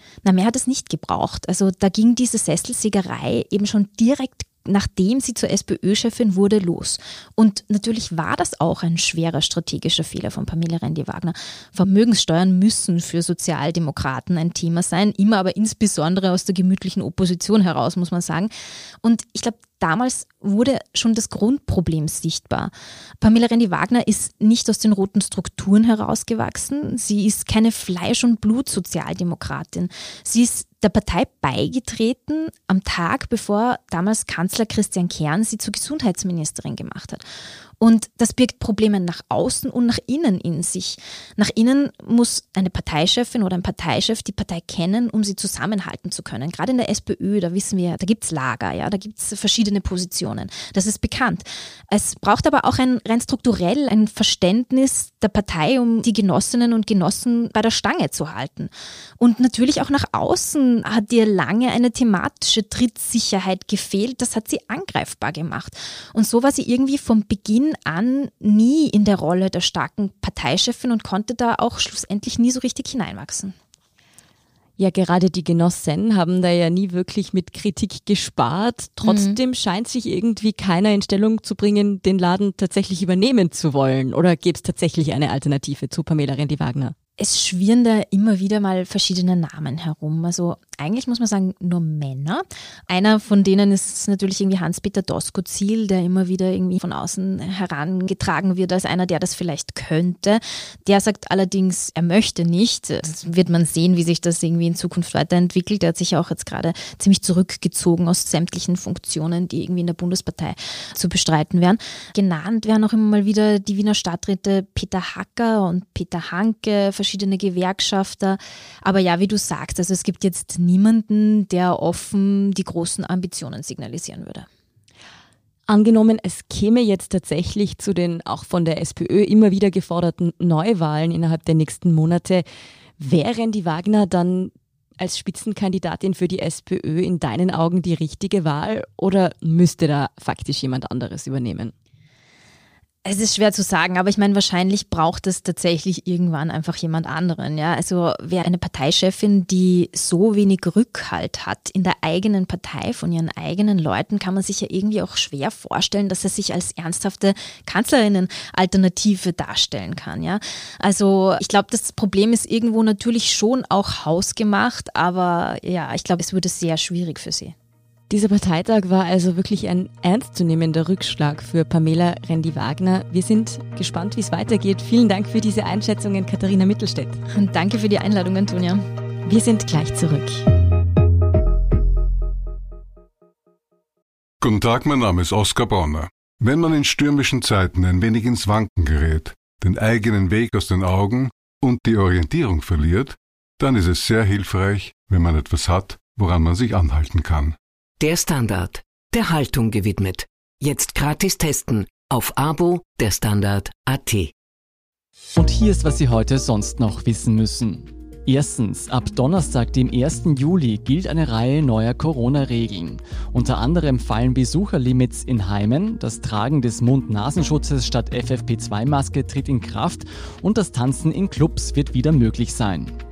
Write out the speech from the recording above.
Na, mehr hat es nicht gebraucht. Also da ging diese Sesselsägerei eben schon direkt nachdem sie zur SPÖ-Chefin wurde, los. Und natürlich war das auch ein schwerer strategischer Fehler von Pamela Rendi-Wagner. Vermögenssteuern müssen für Sozialdemokraten ein Thema sein, immer aber insbesondere aus der gemütlichen Opposition heraus, muss man sagen. Und ich glaube, damals wurde schon das Grundproblem sichtbar. Pamela Rendi-Wagner ist nicht aus den roten Strukturen herausgewachsen. Sie ist keine Fleisch- und Blut-Sozialdemokratin. Sie ist der Partei beigetreten am Tag, bevor damals Kanzler Christian Kern sie zur Gesundheitsministerin gemacht hat. Und das birgt Probleme nach außen und nach innen in sich. Nach innen muss eine Parteichefin oder ein Parteichef die Partei kennen, um sie zusammenhalten zu können. Gerade in der SPÖ, da wissen wir, da gibt's Lager, ja, da gibt's verschiedene Positionen. Das ist bekannt. Es braucht aber auch ein rein strukturell ein Verständnis der Partei, um die Genossinnen und Genossen bei der Stange zu halten. Und natürlich auch nach außen hat ihr lange eine thematische Trittsicherheit gefehlt. Das hat sie angreifbar gemacht. Und so war sie irgendwie vom Beginn Beginn an nie in der Rolle der starken Parteichefin und konnte da auch schlussendlich nie so richtig hineinwachsen. Ja, gerade die Genossen haben da ja nie wirklich mit Kritik gespart. Trotzdem mhm. scheint sich irgendwie keiner in Stellung zu bringen, den Laden tatsächlich übernehmen zu wollen. Oder gibt es tatsächlich eine Alternative zu Pamela Rendi-Wagner? Es schwirren da immer wieder mal verschiedene Namen herum. Also eigentlich muss man sagen, nur Männer. Einer von denen ist natürlich irgendwie Hans-Peter Doskozil, der immer wieder irgendwie von außen herangetragen wird als einer, der das vielleicht könnte. Der sagt allerdings, er möchte nicht. Das wird man sehen, wie sich das irgendwie in Zukunft weiterentwickelt. Er hat sich auch jetzt gerade ziemlich zurückgezogen aus sämtlichen Funktionen, die irgendwie in der Bundespartei zu bestreiten wären. Genannt werden auch immer mal wieder die Wiener Stadträte Peter Hacker und Peter Hanke, verschiedene Gewerkschafter. Aber ja, wie du sagst, also es gibt jetzt niemanden, der offen die großen Ambitionen signalisieren würde. Angenommen, es käme jetzt tatsächlich zu den auch von der SPÖ immer wieder geforderten Neuwahlen innerhalb der nächsten Monate, wären die Wagner dann als Spitzenkandidatin für die SPÖ in deinen Augen die richtige Wahl oder müsste da faktisch jemand anderes übernehmen? Es ist schwer zu sagen, aber ich meine, wahrscheinlich braucht es tatsächlich irgendwann einfach jemand anderen. Ja? Also wer eine Parteichefin, die so wenig Rückhalt hat in der eigenen Partei von ihren eigenen Leuten, kann man sich ja irgendwie auch schwer vorstellen, dass er sich als ernsthafte Kanzlerinnen-Alternative darstellen kann. Ja? Also ich glaube, das Problem ist irgendwo natürlich schon auch hausgemacht, aber ja, ich glaube, es würde sehr schwierig für sie. Dieser Parteitag war also wirklich ein ernstzunehmender Rückschlag für Pamela Rendi-Wagner. Wir sind gespannt, wie es weitergeht. Vielen Dank für diese Einschätzungen, Katharina Mittelstädt. Und danke für die Einladung, Antonia. Wir sind gleich zurück. Guten Tag, mein Name ist Oskar Bonner. Wenn man in stürmischen Zeiten ein wenig ins Wanken gerät, den eigenen Weg aus den Augen und die Orientierung verliert, dann ist es sehr hilfreich, wenn man etwas hat, woran man sich anhalten kann. Der Standard, der Haltung gewidmet. Jetzt gratis testen auf Abo der Standard AT. Und hier ist, was Sie heute sonst noch wissen müssen. Erstens, ab Donnerstag, dem 1. Juli, gilt eine Reihe neuer Corona-Regeln. Unter anderem fallen Besucherlimits in Heimen, das Tragen des Mund-Nasenschutzes statt FFP2-Maske tritt in Kraft und das Tanzen in Clubs wird wieder möglich sein.